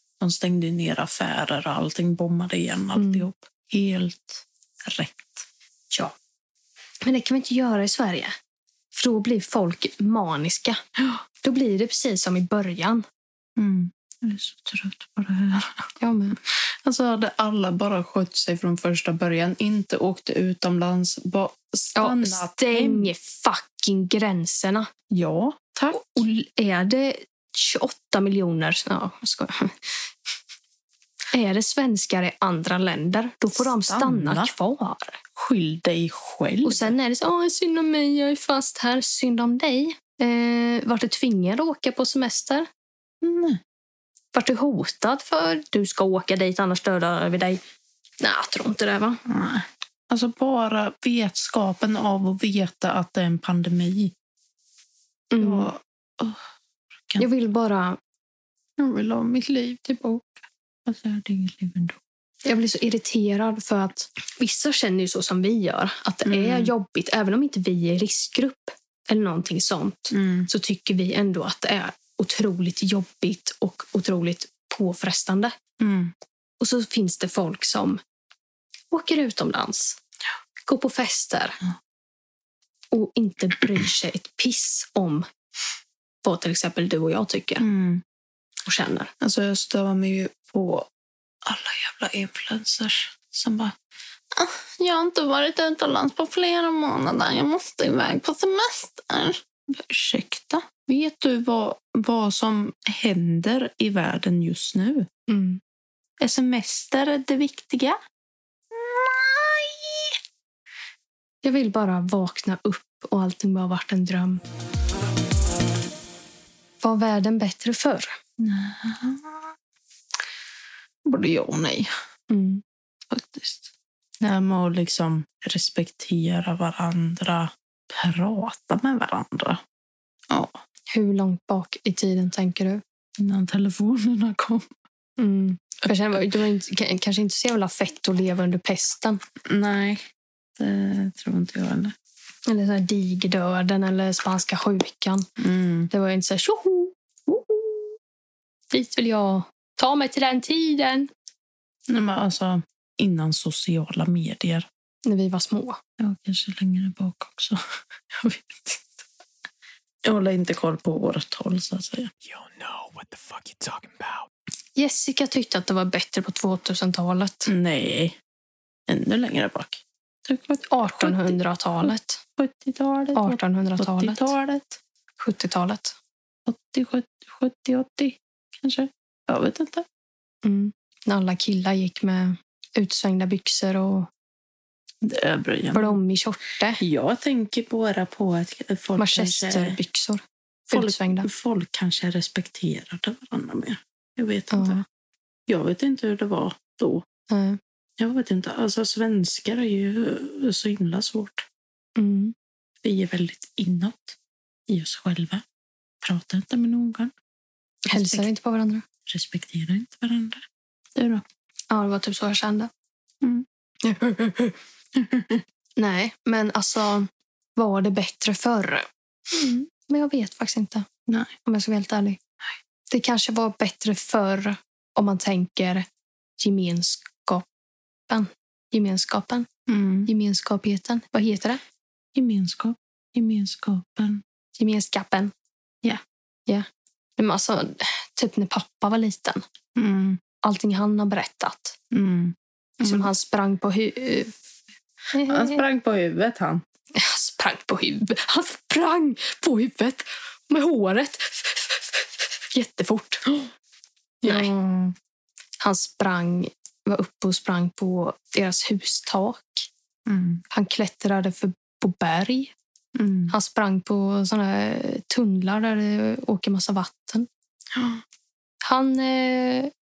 De stängde ju ner affärer och allting, bommade igen alltihop. Helt rätt. Ja. Men det kan vi inte göra i Sverige. För då blir folk maniska. Då Mm. blir det precis som i början. Jag är så trött på det här. Jag med. Alltså hade alla bara skött sig från första början, inte åkt utomlands, bara Ja, stannat. stäng fucking gränserna. Ja, tack. Och är det 28 miljoner... Ja, jag skojar. Är det svenskar i andra länder, då får de Stanna. stanna kvar. Skyll dig själv. Och sen är det så, "Åh, synd om mig, jag är fast här, synd om dig. Eh, vart du tvingad att åka på semester? Nej. Vart du hotad för? Du ska åka dit, annars dödar vi dig. Nej, jag tror inte det va? Nej. Alltså bara vetskapen av att veta att det är en pandemi. Mm. Jag, åh, kan- Jag vill bara... jag vill ha mitt liv tillbaka. Alltså jag hade inget liv ändå. Jag blir så irriterad för att vissa känner ju så som vi gör. Att det är Mm. jobbigt, även om inte vi är i riskgrupp eller någonting sånt. Mm. Så tycker vi ändå att det är otroligt jobbigt och otroligt påfrestande. Mm. Och så finns det folk som åker utomlands, går på fester Ja. och inte bryr sig ett piss om vad till exempel du och jag tycker Mm. och känner. Alltså jag stör mig ju på alla jävla influencers som bara "Ah, jag har inte varit utomlands på flera månader. Jag måste iväg på semester. Ursäkta? Vet du vad, vad som händer i världen just nu? Är semester det viktiga? Jag vill bara vakna upp och allting bara varit en dröm. Var världen bättre förr? Både ja och nej, faktiskt. Det här med att liksom respektera varandra, prata med varandra. Hur långt bak i tiden tänker du? Innan telefonerna kom. Jag känner, det var inte, k- kanske inte så jävla fett att leva under pesten. Nej, det tror inte jag heller. Eller så här digdöden eller spanska sjukan. Det var ju inte så här tjoho! woho. Dit vill jag. Ta mig till den tiden. Nej, men alltså, innan sociala medier. När vi var små. Ja, kanske längre bak också. Jag vet inte. Jag håller inte koll på årtal, så att säga. You don't know what the fuck you're talking about. Jessica tyckte att det var bättre på 2000-talet. Nej, ännu längre bak. Typ på 1800-talet. 70-talet, 1800-talet. 80-talet, 70-talet. 80, 70, 80 kanske. Jag vet inte. Mm. När alla killar gick med utsvängda byxor och Det är bra. blommig kjorte. Jag tänker bara på att folk kanske, Manchesterbyxor. folk Utsvängda. folk kanske respekterade varandra mer. Jag vet Ja. inte. Jag vet inte hur det var då. Nej. Jag vet inte. Alltså svenskar är ju så himla svårt. Mm. Vi är väldigt inåt i oss själva. Pratar inte med någon. Hälsar inte på varandra. Respekterar inte varandra. Du då? Ja, det var typ så jag kände. Mm. Nej, men alltså var det bättre förr? Mm. Men jag vet faktiskt inte. Nej. Om jag ska vara helt ärlig. Det kanske var bättre förr om man tänker gemenskapen. Gemenskapen? Mm. Gemenskapheten? Vad heter det? Gemenskap. Gemenskapen. Gemenskapen? Ja. Ja. Nej, Men alltså, typ när pappa var liten. Mm. Allting han har berättat. Mm. Som han sprang på huvudet. Han sprang på huvudet han. Han sprang på huvudet. Han sprang på huvudet med håret. Jättefort. Nej. Ja. Han sprang, var uppe och sprang på deras hustak. Mm. Han klättrade för, på berg. Mm. Han sprang på såna här tunnlar där det åker massa vatten. Ja. Han... Eh,